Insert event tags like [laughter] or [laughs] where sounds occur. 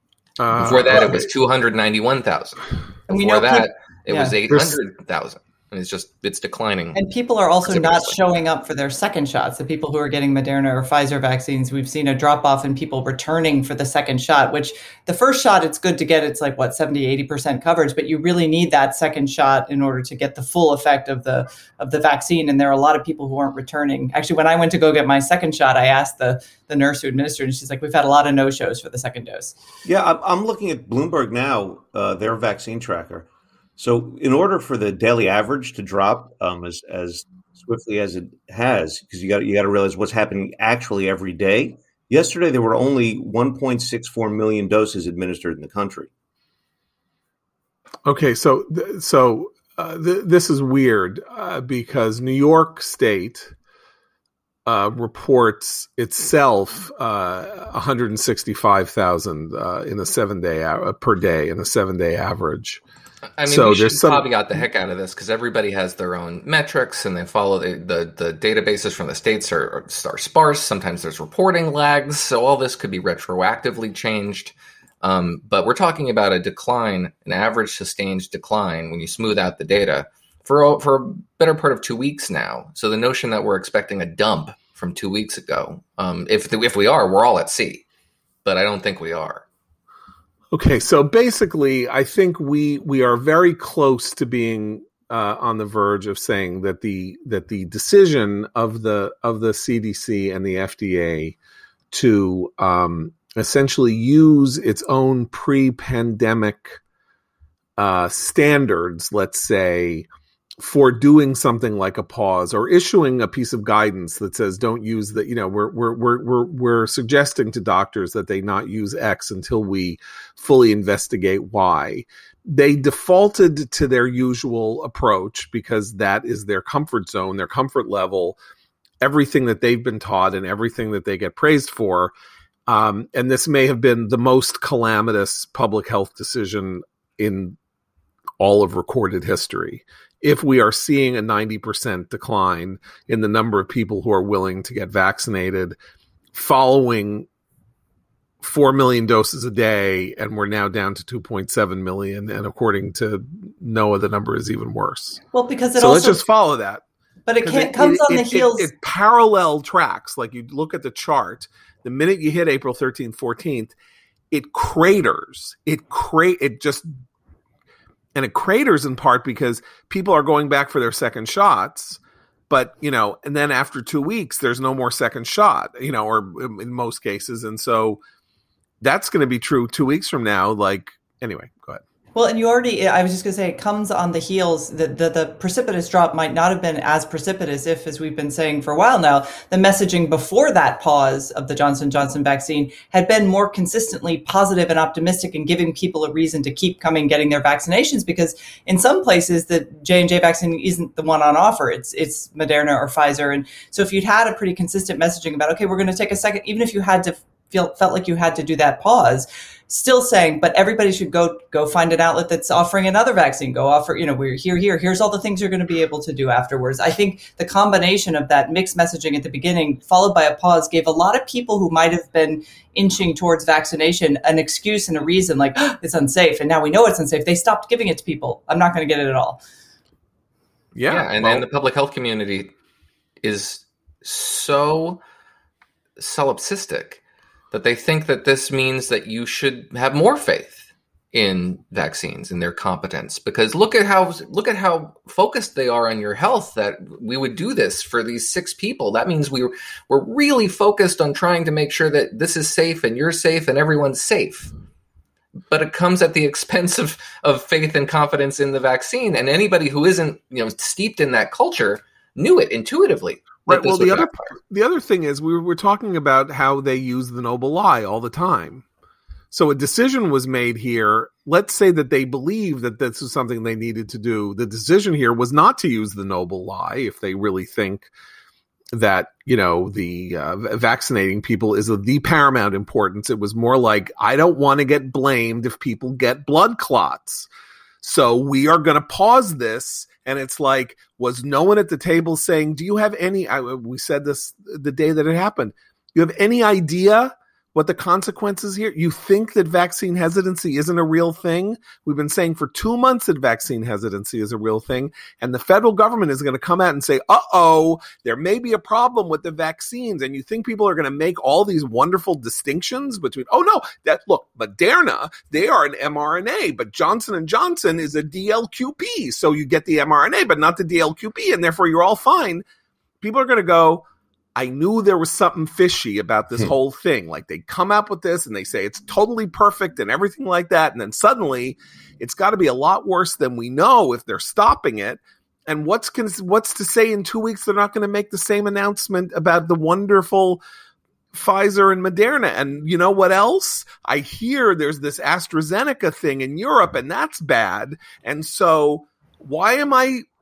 Uh, Before that, it okay. was 291,000. And we Before know that, it yeah. was 800,000. And it's just, it's declining. And people are also not showing up for their second shots. The people who are getting Moderna or Pfizer vaccines, we've seen a drop off in people returning for the second shot, which the first shot, it's good to get, it's like what, 70, 80% coverage, but you really need that second shot in order to get the full effect of the of the vaccine. And there are a lot of people who aren't returning. Actually, when I went to go get my second shot, I asked the, the nurse who administered, and she's like, we've had a lot of no shows for the second dose. Yeah, I'm, I'm looking at Bloomberg now, uh, their vaccine tracker. So, in order for the daily average to drop um, as as swiftly as it has, because you got you got to realize what's happening actually every day. Yesterday, there were only 1.64 million doses administered in the country. Okay, so so uh, th- this is weird uh, because New York State uh, reports itself uh, 165,000 uh, in a seven day uh, per day in a seven day average. I mean, So we should there's some- caveat the heck out of this because everybody has their own metrics and they follow the, the, the databases from the states are, are, sparse. Sometimes there's reporting lags. So all this could be retroactively changed. Um, but we're talking about a decline, an average sustained decline when you smooth out the data for, a- for a better part of two weeks now. So the notion that we're expecting a dump from two weeks ago, um, if, if we are, we're all at sea. But I don't think we are. Okay, so basically, I think we we are very close to being uh, on the verge of saying that the that the decision of the of the CDC and the FDA to um, essentially use its own pre-pandemic uh, standards, let's say, for doing something like a pause or issuing a piece of guidance that says don't use the you know we're we're we're we're, we're suggesting to doctors that they not use X until we fully investigate why they defaulted to their usual approach because that is their comfort zone their comfort level everything that they've been taught and everything that they get praised for. Um, and this may have been the most calamitous public health decision in all of recorded history if we are seeing a 90% decline in the number of people who are willing to get vaccinated following 4 million doses a day and we're now down to 2.7 million and according to noah the number is even worse. Well, because it so let's just follow that. But it, can't, comes on the it- heels. it parallel tracks. Like you look at the chart the minute you hit april 13th 14th it craters. It cra- it just and it craters in part because people are going back for their second shots but you know and then after two weeks there's no more second shot you know or in most cases. And so that's going to be true two weeks from now like anyway go ahead Well, and you already, I was just going to say, it comes on the heels, the, the, the, precipitous drop might not have been as precipitous if, as we've been saying for a while now, the messaging before that pause of the Johnson Johnson vaccine had been more consistently positive and optimistic and giving people a reason to keep coming getting their vaccinations because in some places the J&J vaccine isn't the one on offer. It's, it's Moderna or Pfizer. And so if you'd had a pretty consistent messaging about, okay, we're going to take a second, even if you had to feel, felt like you had to do that pause, still saying, but everybody should go go find an outlet that's offering another vaccine. Go offer, you know, we're here, here. Here's all the things you're going to be able to do afterwards. I think the combination of that mixed messaging at the beginning, followed by a pause, gave a lot of people who might have been inching towards vaccination an excuse and a reason, like oh, it's unsafe, and now we know it's unsafe. They stopped giving it to people. I'm not going to get it at all. Yeah, yeah and then the public health community is so solipsistic that they think that this means that you should have more faith in vaccines and their competence. Because look at how look at how focused they are on your health that we would do this for these six people. That means we we're really focused on trying to make sure that this is safe and you're safe and everyone's safe. But it comes at the [laughs] expense of of faith and confidence in the vaccine. And anybody who isn't you know steeped in that culture knew it intuitively Right. Well, the other the other thing is we were talking about how they use the noble lie all the time. So a decision was made here. Let's say that they believe that this is something they needed to do. The decision here was not to use the noble lie if they really think that you know the uh, vaccinating people is of the paramount importance. It was more like I don't want to get blamed if people get blood clots. So we are going to pause this and it's like was no one at the table saying do you have any I, we said this the day that it happened. You have any idea what the consequences here? You think that vaccine hesitancy isn't a real thing? We've been saying for two months that vaccine hesitancy is a real thing, and the federal government is going to come out and say, "Uh oh, there may be a problem with the vaccines." And you think people are going to make all these wonderful distinctions between, "Oh no, that look, Moderna, they are an mRNA, but Johnson and Johnson is a DLQP, so you get the mRNA, but not the DLQP, and therefore you're all fine." People are going to go I knew there was something fishy about this hmm. whole thing. Like they come up with this and they say it's totally perfect and everything like that. And then suddenly it's got to be a lot worse than we know if they're stopping it. And what's what's to say in two weeks they're not going to make the same announcement about the wonderful Pfizer and Moderna. And you know what else? I hear there's this AstraZeneca thing in Europe and that's bad. And so why am I